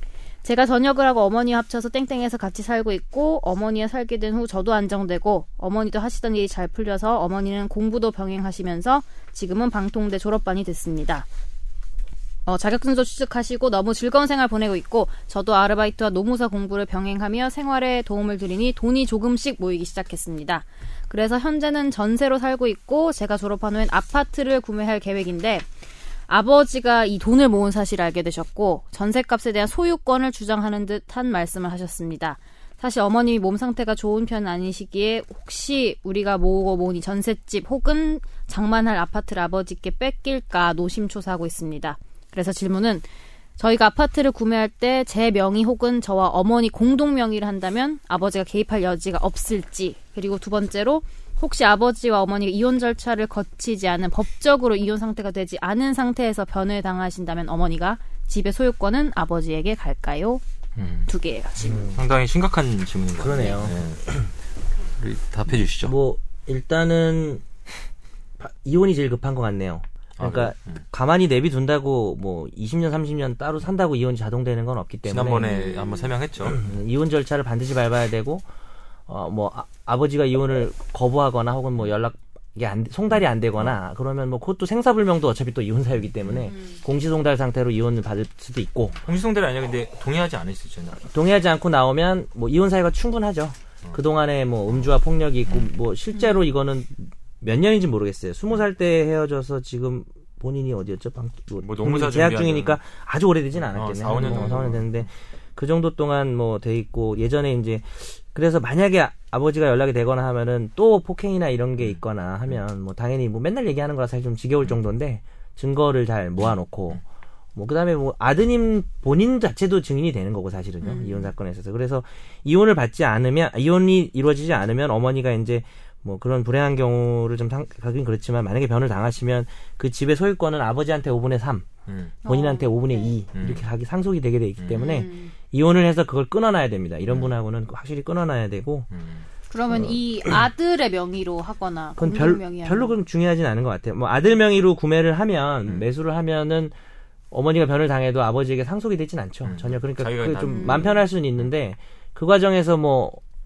제가 전역을 하고 어머니와 합쳐서 땡땡에서 같이 살고 있고 어머니와 살게 된 후 저도 안정되고 어머니도 하시던 일이 잘 풀려서 어머니는 공부도 병행하시면서 지금은 방통대 졸업반이 됐습니다. 어, 자격증도 취득하시고 너무 즐거운 생활 보내고 있고 저도 아르바이트와 노무사 공부를 병행하며 생활에 도움을 드리니 돈이 조금씩 모이기 시작했습니다. 그래서 현재는 전세로 살고 있고 제가 졸업한 후엔 아파트를 구매할 계획인데 아버지가 이 돈을 모은 사실을 알게 되셨고 전세값에 대한 소유권을 주장하는 듯한 말씀을 하셨습니다. 사실 어머님이 몸 상태가 좋은 편은 아니시기에 혹시 우리가 모으고 모으니 전셋집 혹은 장만할 아파트를 아버지께 뺏길까 노심초사하고 있습니다. 그래서 질문은 저희가 아파트를 구매할 때 제 명의 혹은 저와 어머니 공동 명의를 한다면 아버지가 개입할 여지가 없을지 그리고 두 번째로 혹시 아버지와 어머니가 이혼 절차를 거치지 않은 법적으로 이혼 상태가 되지 않은 상태에서 변을 당하신다면 어머니가 집의 소유권은 아버지에게 갈까요? 음, 두 개예요. 상당히 심각한 질문인 것 같아요. 그러네요. 우리 답해 주시죠. 뭐 일단은 바- 이혼이 제일 급한 것 같네요. 아, 그러니까 그래요? 음. 가만히 내비둔다고 뭐 20년 30년 따로 산다고 이혼이 자동되는 건 없기 때문에 지난번에 한번 설명했죠. 음, 이혼 절차를 반드시 밟아야 되고 어 뭐 아, 버지가 이혼을 거부하거나 혹은 뭐 연락이 안 송달이 안 되거나 그러면 뭐 그것도 생사불명도 어차피 또 이혼 사유이기 때문에 공시송달 상태로 이혼을 받을 수도 있고 홍시성대는 아니야. 근데 동의하지 않을 수 그러니까 있잖아. 동의하지 않고 나오면 뭐 이혼 사유가 충분하죠. 그 동안에 뭐 음주와 폭력이 있고 뭐 실제로 이거는 몇 년인지 모르겠어요. 스무 살 때 헤어져서 지금 본인이 어디였죠? 방, 뭐 노무사 재학 준비하는. 중이니까 아주 오래되진 어, 않았겠네요. 사오 년 뭐, 정도. 사오 년 됐는데 그 정도 동안 뭐 돼 있고 예전에 이제 그래서 만약에 아- 아버지가 연락이 되거나 하면은 또 폭행이나 이런 게 있거나 하면 뭐 당연히 뭐 맨날 얘기하는 거라 사실 좀 지겨울 정도인데 증거를 잘 모아놓고 뭐 그다음에 뭐 아드님 본인 자체도 증인이 되는 거고 사실은요 음. 이혼 사건에 있어서 그래서 이혼을 받지 않으면 이혼이 이루어지지 않으면 어머니가 이제 뭐 그런 불행한 경우를 좀 상- 가긴 그렇지만 만약에 변을 당하시면 그 집의 소유권은 아버지한테 5분의 3 음. 본인한테 5분의 2 음. 이렇게 가기 상속이 되게 돼 있기 때문에 음. 이혼을 해서 그걸 끊어놔야 됩니다 이런 분하고는 확실히 끊어놔야 되고 음. 그러면 이 아들의 명의로 하거나 그건 공동 별, 명의 별로 그건 중요하진 않은 것 같아요. 뭐 아들 명의로 구매를 하면 음. 매수를 하면은 어머니가 변을 당해도 아버지에게 상속이 되진 않죠. 음. 전혀 그러니까 자기가 그 다- 좀 맘 편할 수는 있는데 그 과정에서 뭐